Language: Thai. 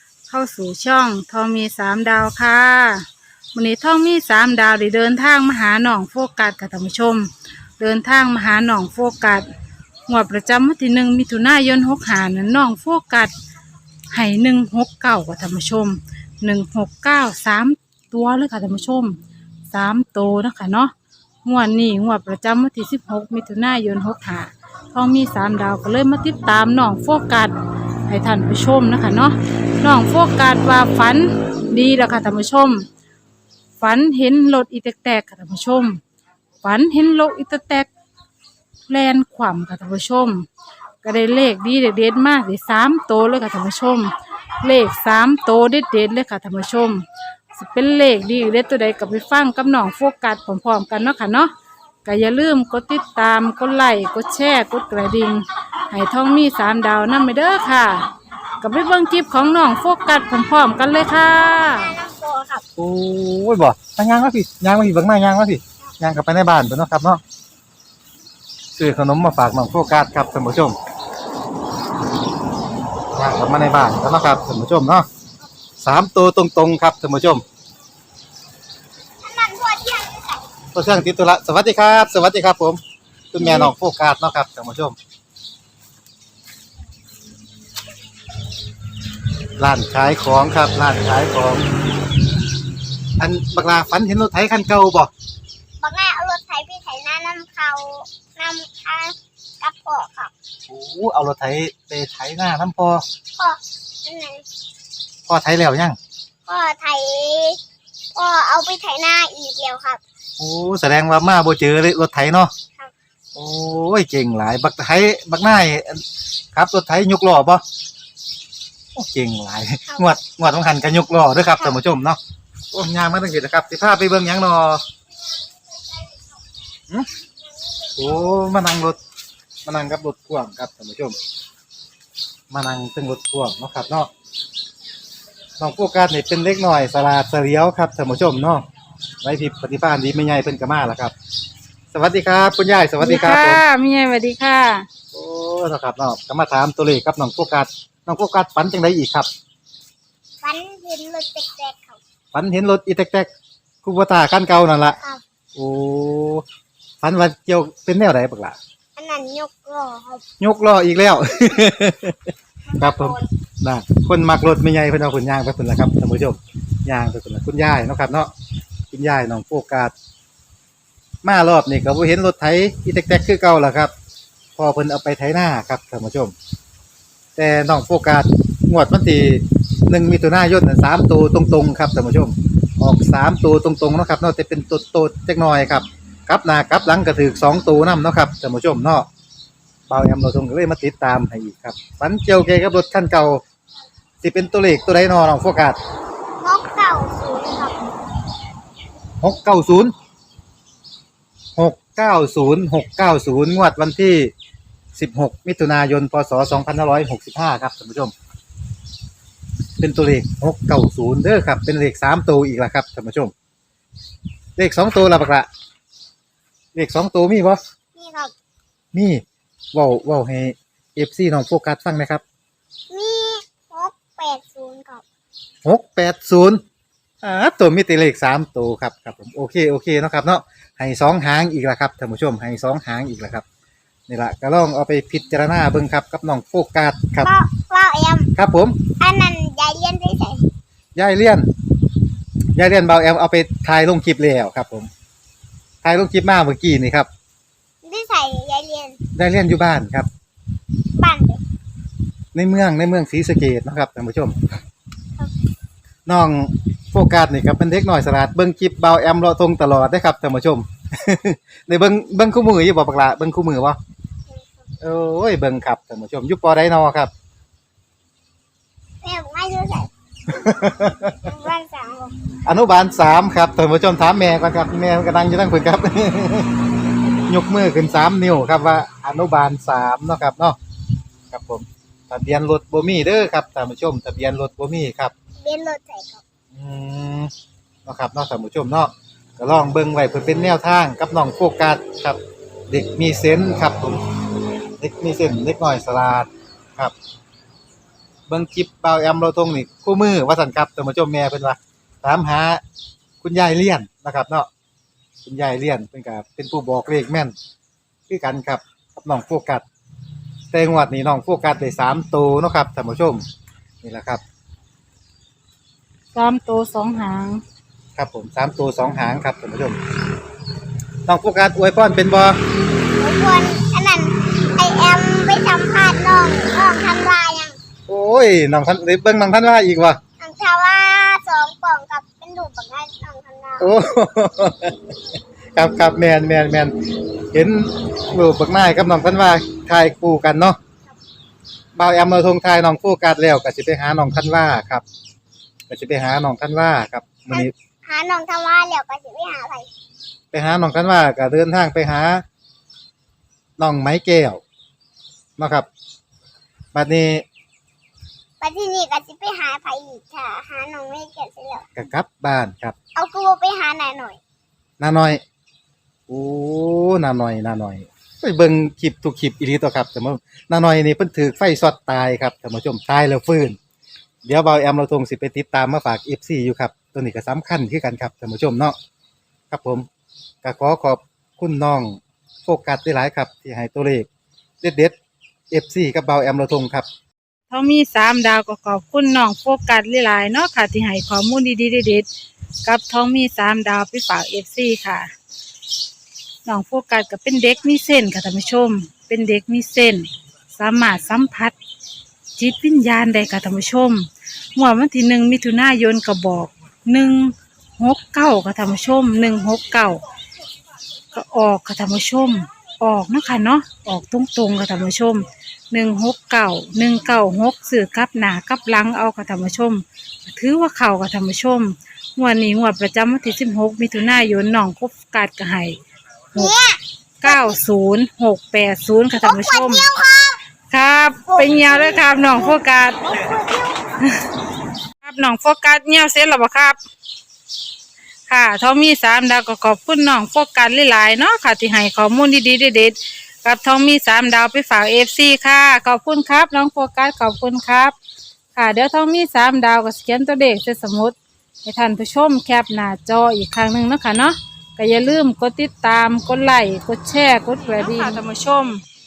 เข้าสู่ช่องทอมีสามดาวค่ะวันนี้ทองมีสามดาวได้เดินทางมาหาหนองโฟกัสค่ะท่านผู้ชม เดินทางมาหาหนองโฟกัสหัวดประจำวันที่หนึ่งมิถุนายนหกหานั้นหนองโฟกัสให้หนึ่งหกเก้าค่ะท่านผู้ชมหนึ่งหกเก้าสามตัวเลยค่ะท่านผู้ชมสามโตวนะคะเนาะงวดนี้งวดประจำวันที่16มิถุนายน6หา ทองมีสามดาวก็เลยมาติดตามน้องโฟกัสให้ท่านผู้ชมนะคะเนาะน้องโฟกัสว่าฝันดีแล้วค่ะท่านผู้ชม ฝันเห็นรถอีแตกๆค่ะท่านผู้ชม ฝันเห็นรถอีแตกแลนขว่ำค่ะท่านผู้ชม ก็ได้เลขดีเด็ดมากได้สามโตเลยค่ะท่านผู้ชม เลขสามโตวเด็ดเลยค่ะท่านผู้ชมเป็นเลขดีหรือเลขตัวใดกับไปฟังกับน้องโฟกัสพร้อมๆกันเนาะค่ะเนาะ ก็อย่าลืมกดติดตามกดไลค์กดแชร์กดกระดิ่งให้ท่องมีสามดาวนั่นไปเด้อค่ะกับไปเบิ่งคลิปของน้องโฟกัสพร้อมๆกันเลยค่ะน้ำโฟครับโอ้ยบ่มายางมาพี่ยางมาพี่เบิ่งมายางมาพี่ยางกลับไปในบ้านเพิ่นเนาะครับเนาะซื้อขนมมาฝากน้องโฟกัสครับท่านผู้ชมยางกลับมาในบ้านแล้วเนาะครับท่านผู้ชมเนาะสามตัวตรงๆครับท่านผู้ชม น้ำโฟเที่ยงใส่ ตัวเชื่องติดตัวละสวัสดีครับ สวัสดีครับ ผมคุณแม่น้องโฟกัสเนาะครับท่านผู้ชมร้านขายของครับร้านขายของ อันบักลาฝันเห็นรถไถคันเก่าบ่บอกง่ายเอารถไถไปไถหน้าน้ำเขาน้ำค้างกับพ่อครับโอ้เอารถไถไปไถหน้าน้ำพอพ่อนั่นไงพอไถแล้วยังพ่อไถพ่อเอาไปไถหน้าอีกแล้วครับ โอ้แสดงว่ามาบ่เจอเลยรถไถเนาะครับ โอ้ยเก่งหลาย บักไถบักนายครับรถไถยกล้อบ่โอ้เก่งหลายงวดงวดต้องหันกันยกล้อเด้วยครับท่านผู้ชมเนาะโอ้ยางมาตั้งแต่นะครับสิพาไปเบิ่งหยังเนาะหึโอ้มานั่งรถมานั่งกับรถพ่วงครับท่านผู้ชม มานั่งตึงรถพ่วงเนาะครับเนาะน้องโฟกัสนี่เป็นเล็กหน่อยสลาดเสลียวครับท่านผู้ชมเนาะ ไว้พิปฏิภาณดีไม่ใหญ่เพิ่นก็มาแล้วครับ สวัสดีครับคุณยายสวัสดีครับผมมีไงสวัสดีค่ะโอ้เนาะครับเนาะก็มาถามตัวเลขครับน้องโฟกัสน้องโฟกัสฝันจังไดอีกครับฟันเห็นรถแตกๆครับฝันเห็นรถอีแตกๆคูบตาคันเก่านั่นละครับโอ้ฝันว่าเกี่ยวเป็นแนวไหนบักล่ะอันนั้นยกล้อครับยกล้ออีกแล้ว ครับผมน่ะคนมักรถไม่ใหญ่เพิ่นเอาผลยางไปเพิ่นละครับท่านผู้ชมยางไปเพิ่นละคุณยายเนาะครับเนาะ คุณยายน้องโฟกัสมารอบนี้ก็บ่เห็นรถไถอีแตกๆคือเก่าล่ะครับ พอเพิ่นเอาไปไถหน้าครับท่านผู้ชม แต่น้องโฟกัสงวดวันที่หนึ่งมิถุนายนน่ะสามตัวตรงๆครับท่านผู้ชม ออกสามตัวตรงๆเนาะครับเนาะแต่เป็นตัวโตๆจักน่อยครับกลับหน้ากลับหลังก็ถือสองตัวนํเนาะครับท่านผู้ชมเนาะเบาแอมเราทงก็เลยมาติดตามให้อีกครับฝันเกี่ยวเกยวกับรถคันเก่าสิเป็นตัวเลขตัวใดนอน้องโฟกัส นกเก่าศูนย์ครับ หกเก้าศูนย์หกเก้าศูนย์หกเก้าศูนย์งวดวันที่สิบหกมิถุนายนพศสองพันห้าร้อยหกสิบห้าครับท่านผู้ชม เป็นตัวเลขหกเก้าศูนย์เด้อครับ เป็นเลขสามตัวอีกแล้วครับท่านผู้ชม เลขสองตัวละบักละเลขสองตัวมีบ่นี่ครับ มีเว้าเว้าให้เอฟซีน้องโฟกัสฟังนะครับ มีหกแปดศูนย์ครับหกแปดศูนย์ อ่าตัวมีแต่เลขสามตัวครับครับผมโอเคโอเคเนาะครับเนาะให้สองหางอีกแล้วครับท่านผู้ชมให้สองหางอีกแล้วครับนี่ละก็ลองเอาไปพิจารณาเบิ่งครับกับน้องโฟกัสครับว่าว่าแอมครับผม อันนั้นยายเลี้ยนได้ใส่ยายเลี่ยนยายเลี่ยนเบาแอมเอาไปถ่ายลงคลิปแล้วครับ ผมถ่ายลงคลิปมาเมื่อกี้นี่ครับได้ใส่ยายเลี้ยนยายเลี่ยนอยู่บ้านครับบ้านเด็กในเมืองในเมืองศรีสะเกดนาะครับท่านผู้ชมน้อง โฟกัสนี่ครับเป็นเด็กหน่อยสลัดเบิ้งคลิปเบาแอมเลาะทงตลอดได้อครับท่านผู้ชม ในเบิ้งเบิ้งคู่มืออยู่บ่ปักละเบิ้งคู่มือบ่โอ้ยเบิ้งครับท่านผู้ชมอยู่ปอไดนอครับแม่ไม่ได้ใส่บ้านสามบอกอนุบาลสามครับท่านผู้ชมถามแม่ก่อนครับแม่กำลังอยู่ตั้งคนครับ ยกมือขึ้นสามนิ้วครับว่า อนุบาลสามเนาะครับเนาะครับผมทะเบียนรถบ่มีเด้อครับท่านผู้ชมทะเบียนรถบ่มีครับเลี้ยนรถใส่ครับ อืมเนาะครับเนาะท่านผู้ชมเนาะก็ลองเบิ่งไว้เพื่อเป็นแนวทางกับน้องโฟกัสครับ เด็กมีเซนส์ครับผมเด็กมีเส้นเล็กหน้อยสลาดครับ เบิ่งคลิปเบาแอมเราทงนี่คู่มือว่าสันครับท่านผู้ชมแม่เพิ่นว่าถามหาคุณยายเลี่ยนนะครับ เนาะคุณยายเลี่ยนเพิ่นก็เป็นผู้บอกเลขแม่นคือกันครับกับน้องโฟกัสแต่งวดนี้น้องโฟกัสได้สามตัวเนาะครับท่านผู้ชมนี่แหละครับ สามตัวสองหางครับผมสามตัวสองหางครับท่านผู้ชมน้องโฟกัสอวยพรเป็นบอทุกคนอันนั้นไอแอมไปสัมภาษณ์น้องน้องทำลายยังโอ้ยน้องท่านเบิ่งน้องท่านว่าอีกวะน้องทว่าสองกล่องกับเป็นดูปบักได้น้องทำลายโอ้ ครับครับแมนแมนแมนเห็นลูกบักนายกับน้องท่านว่าทายคู่กันเนาะบ่าวแอมมาทงทายน้องโฟกัสแล้วก็สิไปหาน้องท่านว่าครับ ก็สิไปหาน้องท่านว่าครับมื้อนี้หาน้องทว่าแล้วก็สิไปหาอะไรไปหาน้องท่านว่าก็เดินทางไปหาน้องไม้แก้วเนาะครับบัดนี้ไปที่นี่ก็สิไปหาไผอีกค่ะหาน้องไม่เกิดเสร็จแล้วก็กลับบ้านครับ เอากูไปหาหน่อยหน่อยนาหน่อยโอ้นาหน่อยนาหน่อยไปเบิ่งคลิปทุกคลิปอีหลีตัวครับแต่ว่านาหน่อยนี่เพิ่นถือไฟช็อตตายครับท่านผู้ชมตายแล้วฟื้น เดี๋ยวเบาแอมเราทงสิไปติดตามมาฝาก FC อยู่ครับ ตัวนี้ก็สำคัญคือกันครับท่านผู้ชมเนาะครับผมก็ขอขอบคุณน้องโฟกัสได้หลายครับ ที่ให้ตัวเลขเด็ดๆ FC กับเบาแอมเราทงครับเขามีสามดาวก็ขอบคุณน้องโฟกัสหลายๆเนาะค่ะที่ให้ข้อมูลดีๆเด็ดๆกับท้องมีสามดาวไปฝากเอฟซีค่ะน้องโฟกัสก็เป็นเด็กมีเส้นค่ะท่านผู้ชม เป็นเด็กมีเส้น สามารถสัมผัส จิตวิญญาณได้ค่ะท่านผู้ชมเมื่อวันที่หนึ่งมิถุนายนก็บอกหนึ่งหกเก้าค่ะท่านผู้ชมหนึ่งหกเก้าก็ออกค่ะท่านผู้ชม ออกนะคะเนาะออกตรงๆค่ะท่านผู้ชมหนึ่งหกเก่าหนึ่งเก่าหกสื่อกับหนากับหลังเอากับธรรมชม ถือว่าเข่ากับธรรมชมงวดนี้งวดประจำวันที่สิบหกมิถุนายนน้องพบกาดกระไห้หกเก้าศูนย์หกแปดศูนย์ค่ะธรรมชม ครับไปเงียวเลยครับน้องโฟกัสครับน้องโฟกัสเงียวเสร็จแล้วบ่ครับ ค่ะทอมมี่สามดาวก็ขอบคุณน้องโฟกัสหลายๆเนาะค่ะที่ให้ข้อมูลดีๆเด็ดๆกับทอมมี่สามดาวไปฝากเอฟซีค่ะ ขอบคุณครับ น้องโฟกัสขอบคุณครับ ค่ะเดี๋ยวทอมมี่สามดาวก็สเขียนตัวเลขใส่สมุดให้ท่านผู้ชมแคปหน้าจออีกครั้งหนึ่งเนาะคะเนาะก็อย่าลืมกดติดตามกดไลค์กดแชร์กดกระดิ่งค่ะท่านผู้ชม